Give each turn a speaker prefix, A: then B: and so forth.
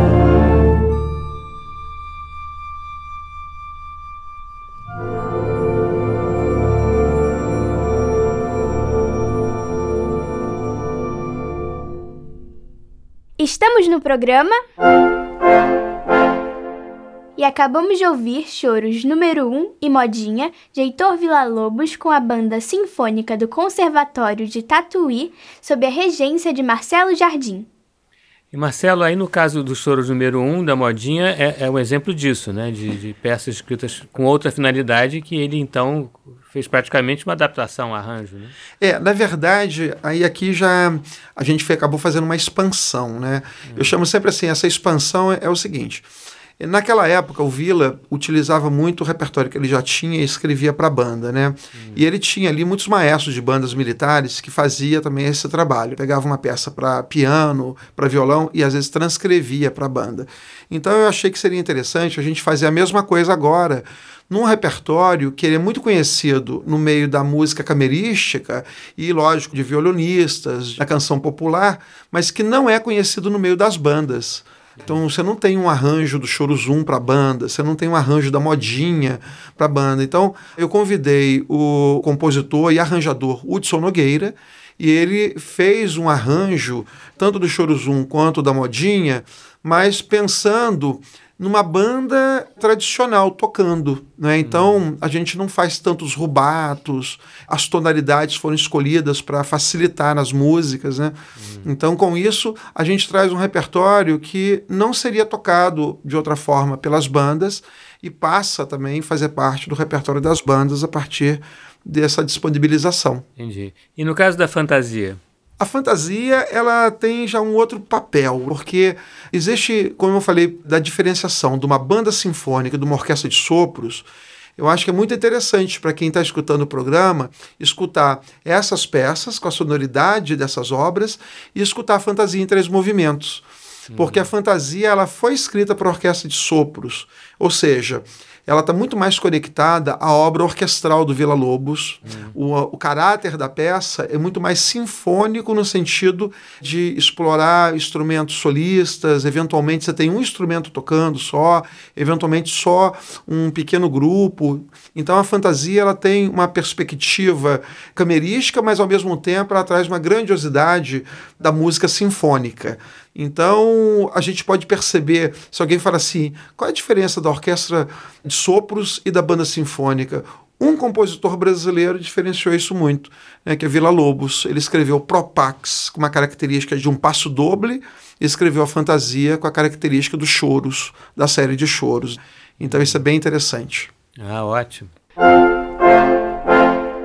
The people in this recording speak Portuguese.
A: No programa. E acabamos de ouvir Choros número 1 e Modinha, de Heitor Villa-Lobos, com a banda sinfônica do Conservatório de Tatuí, sob a regência de Marcelo Jardim.
B: E Marcelo, aí no caso do Choros número 1 da Modinha, é, é um exemplo disso, né? De, de, peças escritas com outra finalidade que ele então fez praticamente uma adaptação, um arranjo, né?
C: É, na verdade, aí aqui já a gente acabou fazendo uma expansão, né? Hum. Eu chamo sempre assim, essa expansão é, é o seguinte Naquela época, o Vila utilizava muito o repertório que ele já tinha e escrevia para a banda, né? Hum. E ele tinha ali muitos maestros de bandas militares que fazia também esse trabalho. Pegava uma peça para piano, para violão e às vezes transcrevia para a banda. Então eu achei que seria interessante a gente fazer a mesma coisa agora num repertório que ele é muito conhecido no meio da música camerística e, lógico, de violonistas, da canção popular, mas que não é conhecido no meio das bandas. Então você não tem um arranjo do Choro Zoom para banda, você não tem um arranjo da modinha para banda. Então eu convidei o compositor e arranjador Hudson Nogueira e ele fez um arranjo tanto do Choro Zoom quanto da modinha, mas pensando numa banda tradicional tocando. Né? Então a gente não faz tantos rubatos, as tonalidades foram escolhidas para facilitar nas músicas. Né? Então, com isso, a gente traz um repertório que não seria tocado de outra forma pelas bandas e passa também a fazer parte do repertório das bandas a partir dessa disponibilização.
B: Entendi. E no caso da fantasia?
C: A fantasia ela tem já um outro papel, porque existe, como eu falei, da diferenciação de uma banda sinfônica, de uma orquestra de sopros. Eu acho que é muito interessante para quem está escutando o programa escutar essas peças com a sonoridade dessas obras e escutar a fantasia em três movimentos. Porque a fantasia ela foi escrita para orquestra de sopros, ou seja, ela está muito mais conectada à obra orquestral do Vila Lobos. Uhum. O, o caráter da peça é muito mais sinfônico no sentido de explorar instrumentos solistas. Eventualmente você tem um instrumento tocando só, eventualmente só um pequeno grupo. Então a fantasia ela tem uma perspectiva camerística, mas ao mesmo tempo ela traz uma grandiosidade da música sinfônica. Então, a gente pode perceber, se alguém fala assim, qual é a diferença da orquestra de sopros e da banda sinfônica? Um compositor brasileiro diferenciou isso muito, né, que é Vila Lobos. Ele escreveu Propax com uma característica de um passo doble e escreveu a fantasia com a característica dos choros, da série de choros. Então, isso é bem interessante.
B: Ah, ótimo.